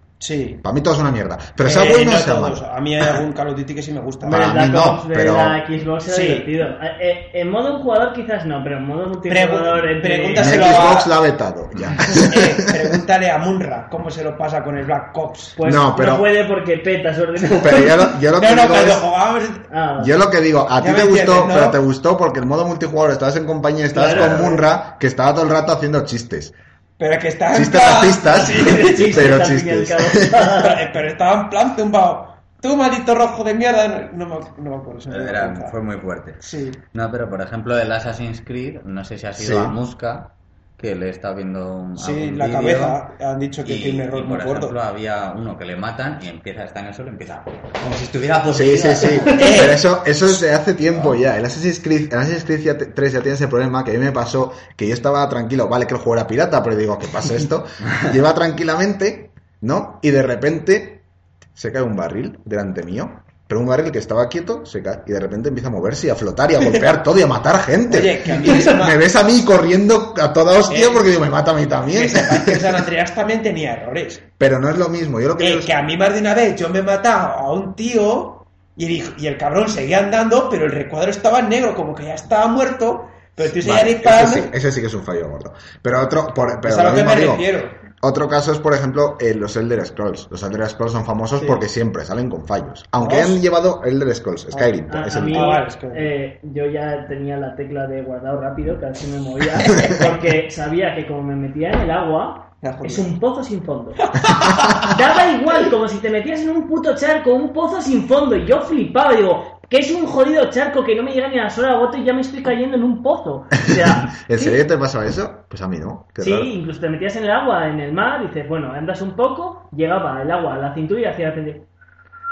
Sí. Para mí todo es una mierda. Pero Eh, sea bueno no o sea todos. malo. A mí hay algún Call of Duty que sí me gusta. Ah. Hombre, Para la- mí. mí no, Ops de pero- la Xbox era Sí. divertido. Eh, eh, en modo jugador quizás no, pero en modo multijugador entre- En pregúntaselo a- Xbox la ha vetado. Ya. Eh, pregúntale a Munra cómo se lo pasa con el Black Ops. Pues No, no, pero- puede porque peta su ordenador. Pero yo lo, yo lo No, que no, digo cuando es- jugábamos. Ah, vale. Yo lo que digo, a Ya ti me te gustó, entiendes, ¿no? pero te gustó porque el modo multijugador estabas en compañía, estabas Claro. con Munra, que estaba todo el rato haciendo chistes. Pero que estaba. en Chistes plan- racistas, Ah, Sí, sí, pero al fin y al chistes. cabo. Pero, pero estaba en plan tumbado. Tú, maldito rojo de mierda. No, no me, no me acuerdo. se me Era- acuerdo. fue muy fuerte. Sí. No, pero por ejemplo, el Assassin's Creed, no sé si ha sido Sí. a Musca, que le he estado viendo un. Sí, algún la vídeo, cabeza. Han dicho que Y, tiene un y, error muy por ejemplo, gordo. había uno que le matan y empieza, está en el suelo y empieza. Como si estuviera Sí, sí, poseída. sí. Eh. Pero eso, eso es de hace tiempo ya. El Assassin's Creed, el Assassin's Creed ya te- 3 ya tiene ese problema que a mí me pasó que yo estaba tranquilo. Vale, que el juego era pirata, pero digo, ¿qué pasa esto? Lleva tranquilamente, ¿no? Y de repente se cae un barril delante mío. Pero un barril que estaba quieto se cae y de repente empieza a moverse y a flotar y a golpear todo y a matar gente. Oye, que a mí eso no- Me ves a mí corriendo a toda hostia Eh, porque digo, me mata a mí también. Que sepas que San Andreas también tenía errores. Pero no es lo mismo. Yo lo que Eh, digo es- que a mí más de una vez yo me he matado a un tío y, dijo- y el cabrón seguía andando, pero el recuadro estaba en negro, como que ya estaba muerto, pero el tío seguía Vale, disparando. Ese sí, ese sí que es un fallo gordo. Pero otro, por, pero Es a lo que mismo me digo, refiero. Otro caso es, por ejemplo, eh, los Elder Scrolls. Los Elder Scrolls son famosos porque siempre salen con fallos. Aunque Dos. han llevado Elder Scrolls, Skyrim. A, es a el mí, Ah, vale, es que- eh, yo ya tenía la tecla de guardado rápido, que así me movía, porque sabía que como me metía en el agua, La jodida. es un pozo sin fondo. Daba igual, como si te metías en un puto charco, un pozo sin fondo, y yo flipaba, digo, que es un jodido charco que no me llega ni a la sola gota y ya me estoy cayendo en un pozo. O sea, ¿En ¿qué serio te pasaba eso? Pues a mí no. Qué Sí, raro. incluso te metías en el agua, en el mar, dices, bueno, andas un poco, llegaba el agua a la cintura y hacía repente,